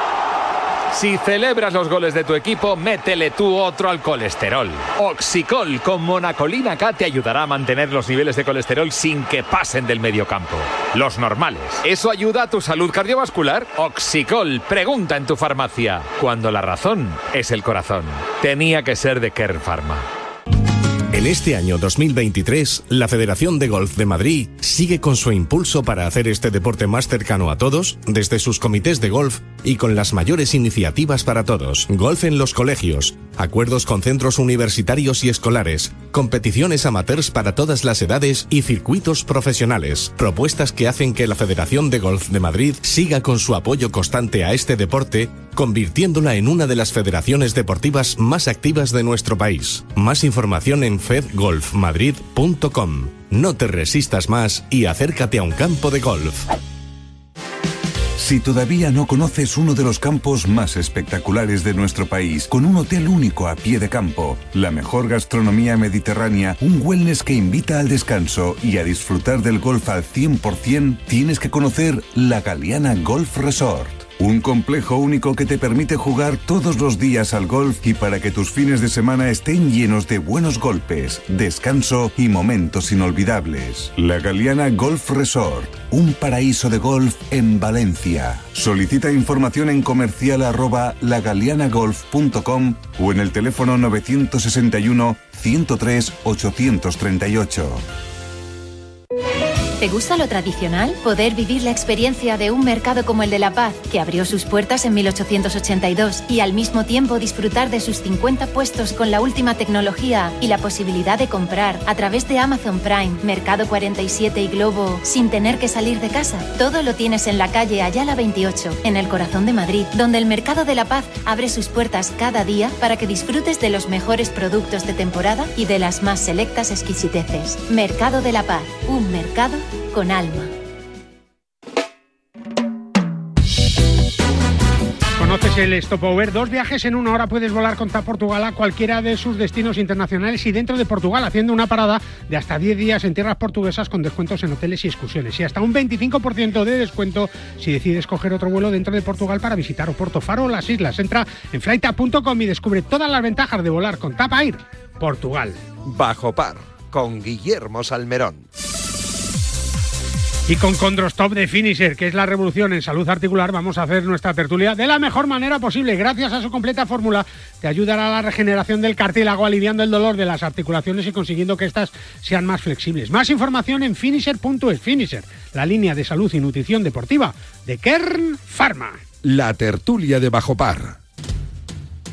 Si celebras los goles de tu equipo, métele tú otro al colesterol. Oxicol con monacolina K te ayudará a mantener los niveles de colesterol sin que pasen del mediocampo. Los normales. ¿Eso ayuda a tu salud cardiovascular? Oxicol, pregunta en tu farmacia. Cuando la razón es el corazón. Tenía que ser de Kern Pharma. Este año 2023, la Federación de Golf de Madrid sigue con su impulso para hacer este deporte más cercano a todos, desde sus comités de golf y con las mayores iniciativas para todos. Golf en los colegios, acuerdos con centros universitarios y escolares, competiciones amateurs para todas las edades y circuitos profesionales. Propuestas que hacen que la Federación de Golf de Madrid siga con su apoyo constante a este deporte, convirtiéndola en una de las federaciones deportivas más activas de nuestro país. Más información en fedgolfmadrid.com. No te resistas más y acércate a un campo de golf. Si todavía no conoces uno de los campos más espectaculares de nuestro país, con un hotel único a pie de campo, la mejor gastronomía mediterránea, un wellness que invita al descanso y a disfrutar del golf al 100%, tienes que conocer la Galeana Golf Resort. Un complejo único que te permite jugar todos los días al golf y para que tus fines de semana estén llenos de buenos golpes, descanso y momentos inolvidables. La Galeana Golf Resort, un paraíso de golf en Valencia. Solicita información en comercial o en el teléfono 961 103 838. ¿Te gusta lo tradicional? Poder vivir la experiencia de un mercado como el de La Paz, que abrió sus puertas en 1882, y al mismo tiempo disfrutar de sus 50 puestos con la última tecnología y la posibilidad de comprar a través de Amazon Prime, Mercado 47 y Globo, sin tener que salir de casa. Todo lo tienes en la calle Ayala 28, en el corazón de Madrid, donde el Mercado de La Paz abre sus puertas cada día para que disfrutes de los mejores productos de temporada y de las más selectas exquisiteces. Mercado de La Paz, un mercado con alma. Conoces el Stopover, dos viajes en una hora puedes volar con TAP Portugal a cualquiera de sus destinos internacionales y dentro de Portugal, haciendo una parada de hasta 10 días en tierras portuguesas con descuentos en hoteles y excursiones y hasta un 25% de descuento si decides coger otro vuelo dentro de Portugal para visitar Oporto Faro o las islas. Entra en flighta.com y descubre todas las ventajas de volar con TAP Air Portugal. Bajo par con Guillermo Salmerón. Y con Condrostop de Finisher, que es la revolución en salud articular, vamos a hacer nuestra tertulia de la mejor manera posible. Gracias a su completa fórmula, te ayudará a la regeneración del cartílago, aliviando el dolor de las articulaciones y consiguiendo que éstas sean más flexibles. Más información en finisher.es. Finisher, la línea de salud y nutrición deportiva de Kern Pharma. La tertulia de Bajo Par.